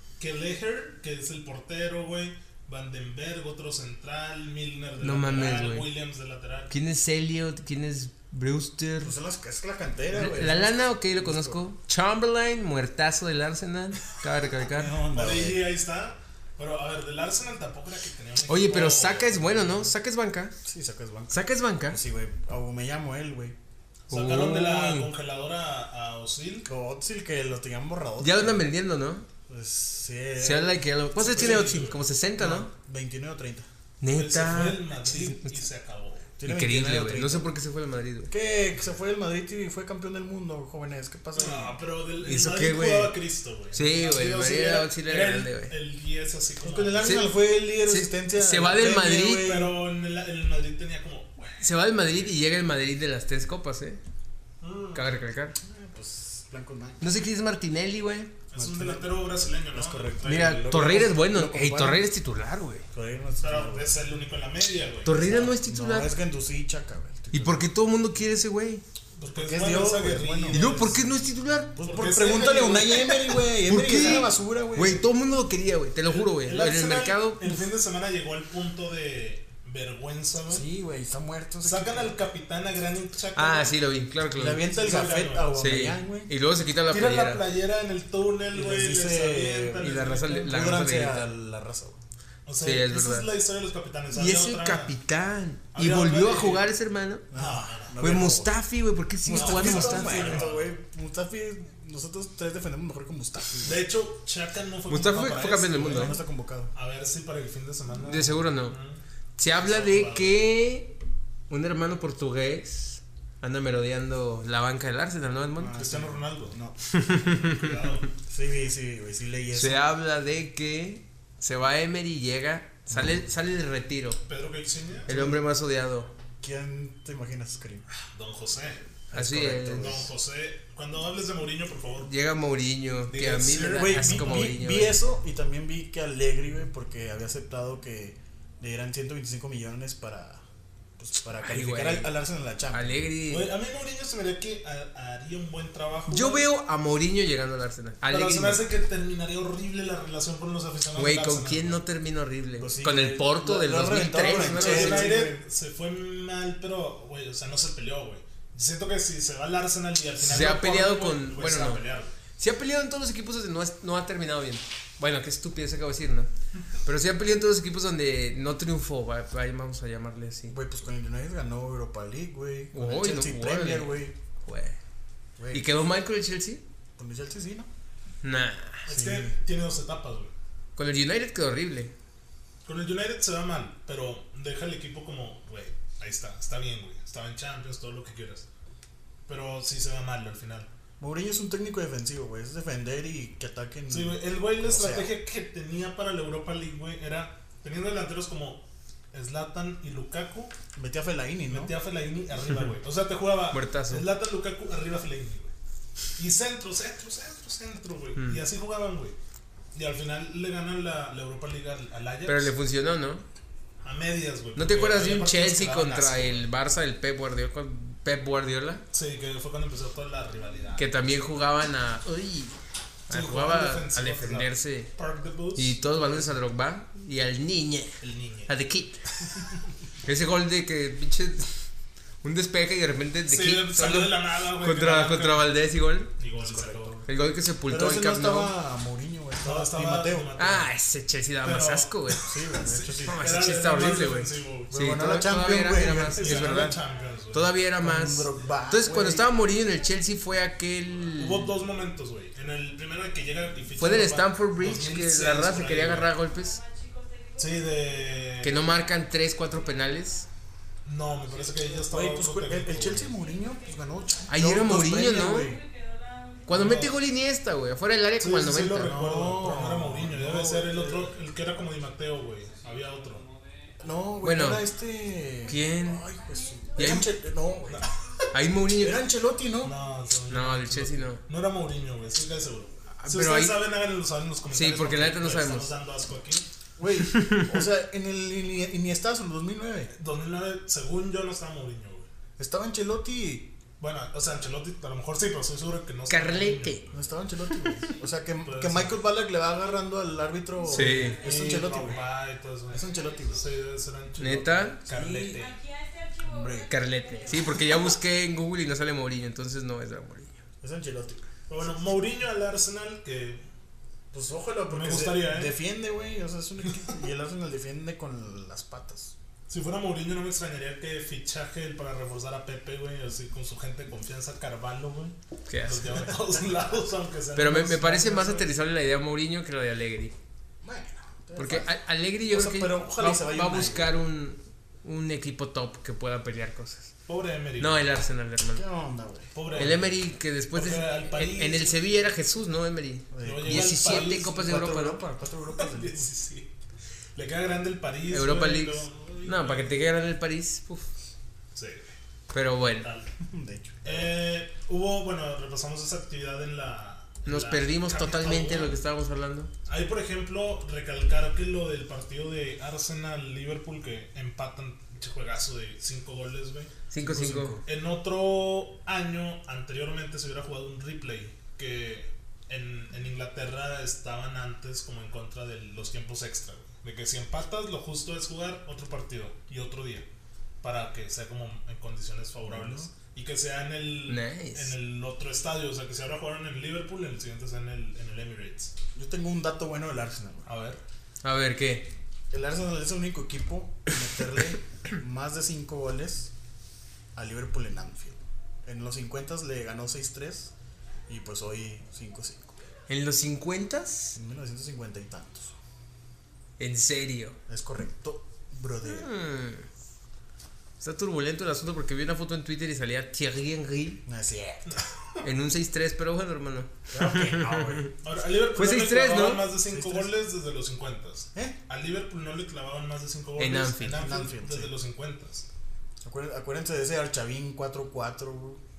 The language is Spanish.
Kelleher, que es el portero, güey. Vandenberg, otro central. Milner de No lateral. mames, güey. Williams de lateral. ¿Quién es Elliot? ¿Quién es Brewster. Pues son las, es la cantera, güey. La lana, ok, lo conozco. Chamberlain, muertazo del Arsenal. Cabe recalcar. ¿Qué onda, güey? Oye, ahí está. Pero a ver, del Arsenal tampoco era que tenía un Oye, equipo- pero Saca es bueno, ¿no? Saca es banca. Sí, sacas banca. Saca es banca. Sí, güey. O me llamo él, güey. Sacaron de la Uy. congeladora a Osil. O Otsil, que lo tenían borrado. Ya lo andan vendiendo, ¿no? Pues sí. Ah, Se habla de que ya lo. ¿Cuántos Sí. tiene Otsil? Como 60, ¿no? 29 o 30. Él se fue Neta. del Madrid y se acabó. Tiene 29 Increíble, o güey. No 30. sé por qué se fue al Madrid, güey. ¿Qué? Que se fue del Madrid y fue campeón del mundo, jóvenes. ¿Qué pasa? No, Ah, pero del el ¿Hizo Madrid qué, güey? jugaba Cristo, güey. Sí, güey, el Madrid era auxiliar el- grande, güey. El 10 así como. Con el Sí. Arsenal fue el líder de Sí. asistencia. Se va del Madrid. güey. Pero en el, el Madrid tenía como. güey, Se va al Madrid y llega el Madrid de las tres copas, ¿eh? mm, Cabe recalcar. Eh, Pues blanco y mal. No sé quién es Martinelli, güey. Es un delantero brasileño, ¿no? Es correcto. Lo- Mira, lo- Torreira es lo bueno. Ey, comparan. Torreira es titular, güey. Torreira no es Pero titular. es el único en la media, güey. Torreira no es No, titular. es Ganduzi y Chaca, güey. ¿Y por qué todo el mundo quiere ese güey? Porque Porque es es bueno, Dios, es güey, es aguerrido. bueno. Y luego, ¿por qué no es titular? Pues Porque por, es pregúntale a Emery, Unai Emery, güey. ¿Por Emery qué? es una basura, güey. Güey, todo el mundo lo quería, güey. Te lo juro, güey. En el Arsenal, mercado. El fin de semana llegó al punto de vergüenza, güey. Sí, güey, está muerto. ese Sacan equipo. al capitán a Granit Xhaka. Ah, güey. sí, lo vi. Claro que lo Le vi. avienta el Sí, gafet a sacan, Sí. Aubameyang, güey. Y luego se quita la Tiran la playera. playera en el túnel, Y güey. les les dice- avientan y el- la raza le- la- Púdranse raza a la raza, güey. O sea, Sí, es esa verdad. es la historia de los capitanes. Y Había es el otra- capitán. Y Había volvió otra a de- jugar ese hermano. No, no, no. Güey, había Mustafi, güey. ¿Por qué sigue jugando Mustafi está Mustafi? muerto, güey. Mustafi, nosotros tres defendemos mejor que Mustafi. güey. De hecho, Chaka no fue Mustafa convocado fue para campeón del esto, mundo, No güey. está convocado. A ver si para el fin de semana. De seguro no. Ujú. Se habla de que un hermano portugués anda merodeando la banca del Arsenal, ¿no, Edmond? Cristiano Ronaldo. No. Cuidado. Sí, sí, güey, sí leí eso. Se habla de que se va Emery y llega, sale, sale del retiro, Pedro Queixinha. el hombre más odiado. ¿Quién te imaginas, Karim? Don José. Así correcto, es. Don José. Cuando hables de Mourinho, por favor. Llega Mourinho, que a mí me Diga, da Güey, asco vi, vi- Mourinho. vi güey. eso y también vi que Alegri, güey, porque había aceptado que le dieran 125 millones para, pues, para Ay, calificar güey. al, al Arsenal a la Champions. Allegri. Oye, a mí Mourinho se me haría que ha- haría un buen trabajo. Yo güey. veo a Mourinho llegando al Arsenal. Pero Allegri se no. me hace que terminaría horrible la relación con los aficionados. Güey, del ¿con Arsenal, quién güey. no termina horrible? Pues sí, Con el güey. Porto Lo- del lo ha reventado 2003. ¿no? Sí, Manchester sí, United güey. se fue mal, pero, güey, o sea, no se peleó, güey. Siento que si se va al Arsenal y al final. Se no ha peleado corre, güey, con- güey, bueno, se va a no. pelear. Si ha peleado en todos los equipos donde no, es- no ha terminado bien. Bueno, qué estupidez acabo de decir, ¿no? Pero si ha peleado en todos los equipos donde no triunfó, va- va- vamos a llamarle así. Güey, pues con el United ganó Europa League, güey. Con el Uy, Chelsea no, Premier, órale. güey. Güey. Güey, ¿Y quedó mal con el Chelsea? Con el Chelsea sí, ¿no? Nah. Es Sí. que tiene dos etapas, güey. Con el United quedó horrible. Con el United se va mal, pero deja el equipo como, güey, ahí está, está bien, güey. Estaba en Champions, todo lo que quieras. Pero sí se va mal al final. Mourinho es un técnico defensivo, güey. Es defender y que ataquen. Mm. Sí, güey, el güey la O sea. estrategia que tenía para la Europa League, güey, era teniendo delanteros como Zlatan y Lukaku, Metía a Fellaini, ¿no? metía a Fellaini arriba, güey. O sea, te jugaba Muertazo. Zlatan, Lukaku, arriba Fellaini, güey. Y centro, centro, centro, centro, güey. Mm. Y así jugaban, güey. Y al final le ganan la, la Europa League al, al Ajax Pero le funcionó, ¿no? a medias, güey. ¿No te porque acuerdas había de un partidos que Chelsea daban asco, contra güey. el Barça del Pep Guardiola? con Pep Guardiola Sí, que fue cuando empezó toda la rivalidad. que también jugaban a. Uy. a- Sí, jugaban jugaba a defensivos, defenderse. Park the Boots. Y todos balones a Drogba y al niño. el niño. A The Kid. Ese gol de que pinche. Un despeje y de repente The Sí, Kid salió solo de la nada, güey. contra, contra Valdés y gol. Y gol, sacó, güey. El gol que Pero sepultó ese en no Camp Nou. estaba Mourinho, güey. Estaba, No, estaba Di Mateo. Di Matteo. Ah, ese Chelsea daba más Pero- asco, güey. Sí, güey, de hecho sí. No, ese Era- Chelsea era está más horrible, güey. Sí, defensivo, güey. ganó la todavía- Champions, todavía güey. era, era más, Sí, es ganó la verdad. Champions, güey. Todavía era Con más. Drogba, Entonces, cuando güey. estaba Mourinho en el Chelsea fue aquel. Hubo dos momentos, güey. En el primero que llega y ficha Fue del Europa, Stanford Bridge que 2006 la raza por se ahí, quería güey. agarrar a golpes. Sí, de. Que no marcan 3, 4 penales. No, me parece que ya estaba. Güey, pues otro el, el técnico, Chelsea Mourinho pues, ganó. Ahí dos- era dos Mourinho, Premier, ¿no? güey. Cuando No. mete gol Iniesta, güey. Afuera del área Sí, como al sí, sí, 90. lo recuerdo. No, pero no era Mourinho, no, debe ser el güey. otro, el que era como Di Mateo, güey. Había otro. No, güey. Bueno. Era este. ¿Quién? Ay, pues. ¿Y Era ahí? Anchel- No, güey. Ahí Mourinho. Era Ancelotti, ¿no? No, No, el Chelsea no. No era Mourinho, güey, estoy casi seguro. Si pero ustedes ahí- saben, háganlo saber en los comentarios. porque la neta no güey, sabemos. Estamos dando asco aquí. Güey, o sea, en el Ini- Iniestazo, en el 2009, 2009, según yo, no estaba Mourinho, güey. estaba Ancelotti, Bueno, o sea, Ancelotti a lo mejor sí, pero estoy seguro que no. estaba Carlete. no estaba Ancelotti, güey. O sea, que, Puede que ser. Michael Ballack le va agarrando al árbitro. Sí. Es Mourinho, güey. Ancelotti, Y güey. Drogba y todo eso, güey. Es Ancelotti, güey. Sí, debe ser Ancelotti. Neta. Carlete. Aquí a este archivo Hombre, Carlete. Sí, porque ya busqué en Google y no sale Mourinho, entonces no es la Mourinho. es Ancelotti. Pero bueno, Mourinho al Arsenal, que Pues ojalá, porque Me gustaría, se- ¿eh? defiende, güey. O sea, es un equipo. y el Arsenal defiende con las patas. si fuera Mourinho no me extrañaría que fichaje él para reforzar a Pepe, güey, así con su gente de confianza, Carvalho, güey. Qué Los asco. lleva a todos lados, aunque sea. Pero me, me parece más aterrizable la idea de Mourinho que la de Allegri. Bueno, Porque fácil. A- Allegri yo O sea, creo que pero ojalá va, y se vaya va a United. buscar un, un equipo top que pueda pelear cosas. Pobre Emery. No, el Arsenal, ¿qué hermano. onda, güey? Pobre El Emery que después de, Porque al París- en, en el Sevilla era Jesús, ¿no, Emery? No, Eh, llega al 17 París, Copas de cuatro Europa. ¿no? Europa, cuatro Europas. Sí, sí, sí. Le queda grande el París. Europa güey, League. luego- No, para que te quede en el París. uf. Sí, güey, Pero bueno, tal. De hecho. Eh, hubo, bueno, repasamos esa actividad en la. en nos la perdimos Camp totalmente de Nou. lo que estábamos hablando. Ahí, por ejemplo, recalcar que lo del partido de Arsenal-Liverpool que empatan, pinche juegazo de 5 goles, güey. 5-5. En otro año, anteriormente, se hubiera jugado un replay que en, en Inglaterra estaban antes como en contra de los tiempos extra. güey. De que si empatas, lo justo es jugar otro partido y otro día para que sea como en condiciones favorables. Y que sea en el, Nice. en el otro estadio, o sea, que si ahora jugaron en Liverpool, el siguiente sea en el, en el Emirates. Yo tengo un dato bueno del Arsenal, güey. A ver. A ver, ¿qué? El Arsenal es el único equipo en meterle más de 5 goles a Liverpool en Anfield. En los 50 le ganó 6-3 y pues hoy 5-5. ¿En los 50s? En 1950 y tantos. En serio. Es correcto, brother. Hmm. Está turbulento el asunto porque vi una foto en Twitter y salía Thierry Henry No es cierto. en un 6-3, pero bueno, hermano. Claro que no, güey. Ahora, a Liverpool Fue no le 6-3, clavaban ¿no? más de 5 6-3. goles desde los 50. ¿Eh? A Liverpool no le clavaban más de 5 goles En Anfield. En Anfield, desde sí. los 50. Acuérdense, acuérdense de ese Archavín 4-4. güey.